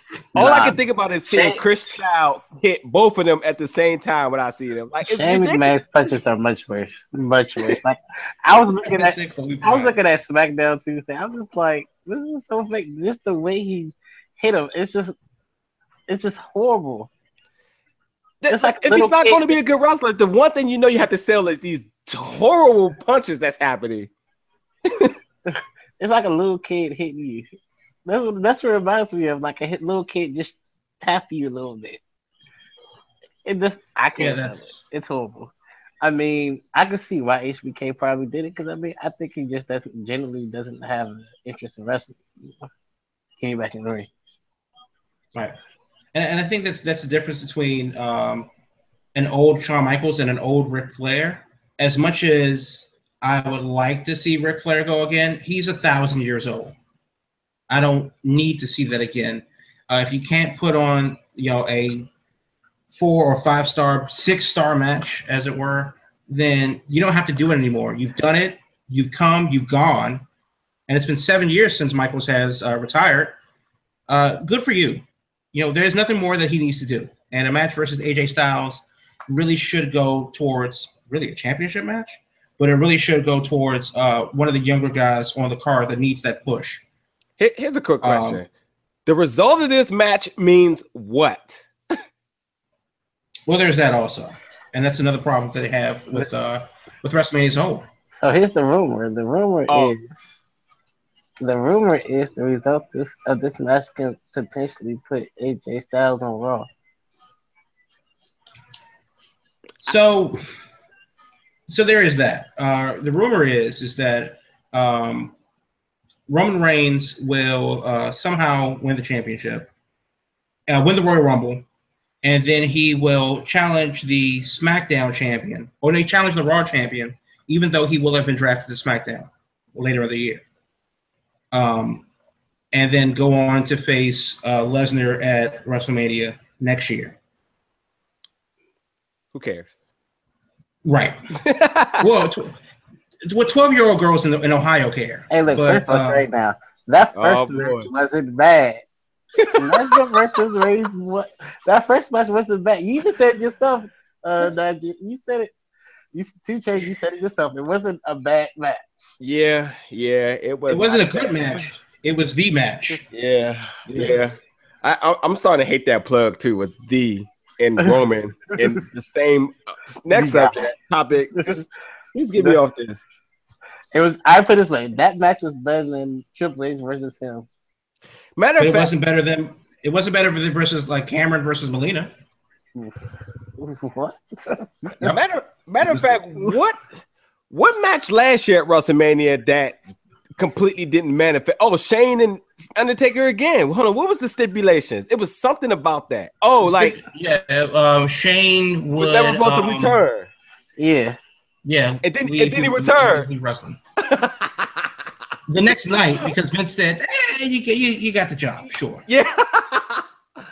all I can think about is seeing Shane- Chris Childs hit both of them at the same time when I see them. Like it's Shane. McMahon's punches are much worse, much worse. Like I was looking at, That's it, Kobe I was looking at SmackDown Tuesday. I was just like, this is so fake. Just the way he hit him, it's just, it's just horrible. Th- It's like if he's not going to be a good wrestler, the one thing you know you have to sell is these horrible punches that's happening. It's like a little kid hitting you. That's what that's what it reminds me of. Like a hit little kid just tap you a little bit. It just I can't. Yeah, that's It's horrible. I mean, I can see why HBK probably did it because I mean, I think he just doesn't generally doesn't have an interest in wrestling. Came back in the ring. Right. And, and I think that's that's the difference between um, an old Shawn Michaels and an old Ric Flair. As much as I would like to see Ric Flair go again, he's a thousand years old. I don't need to see that again. Uh, if you can't put on, you know, a four or five star, six star match, as it were, then you don't have to do it anymore. You've done it. You've come. You've gone. And it's been seven years since Michaels has uh, retired. Uh, good for you. You know, there's nothing more that he needs to do. And a match versus AJ Styles really should go towards really a championship match, but it really should go towards uh, one of the younger guys on the card that needs that push. Here's a quick Um, question: The result of this match means what? Well, there's that also, and that's another problem that they have with uh, with WrestleMania as a whole. So here's the rumor. The rumor Oh. is the rumor is the result of this match can potentially put AJ Styles on Raw. So, so there is that. Uh, the rumor is is that um, Roman Reigns will uh, somehow win the championship, uh, win the Royal Rumble, and then he will challenge the SmackDown champion, or they challenge the Raw champion, even though he will have been drafted to SmackDown later in the year. Um, and then go on to face uh, Lesnar at WrestleMania next year. Who cares? Right. well, tw- what twelve-year-old girls in, in Ohio care? Hey, look, But, first of all, uh, right now, that Oh, first boy. match wasn't bad. Lesnar versus Reigns, what? That first match wasn't bad. You even said it yourself, uh, Najee. You said it. You two change. You said it yourself. It wasn't a bad match. Yeah, yeah, it was. It wasn't a good match. It was the match. Yeah, yeah. I, I, I'm starting to hate that plug too with the and Roman in the same uh, next subject topic. Just please get me off this. It was. I put this way. That match was better than Triple H versus him. Matter But of it fact, wasn't better than it wasn't better than versus like Cameron versus Melina. what? matter matter of fact, what what match last year at WrestleMania that completely didn't manifest? Oh, Shane and Undertaker again. Hold on, what was the stipulations? It was something about that. Oh, like yeah, um, Shane would was never supposed um, to return. Yeah. Yeah, And then- we- and then he we- returned. we- we wrestling the next night because Vince said, eh, you, you you got the job, sure. Yeah.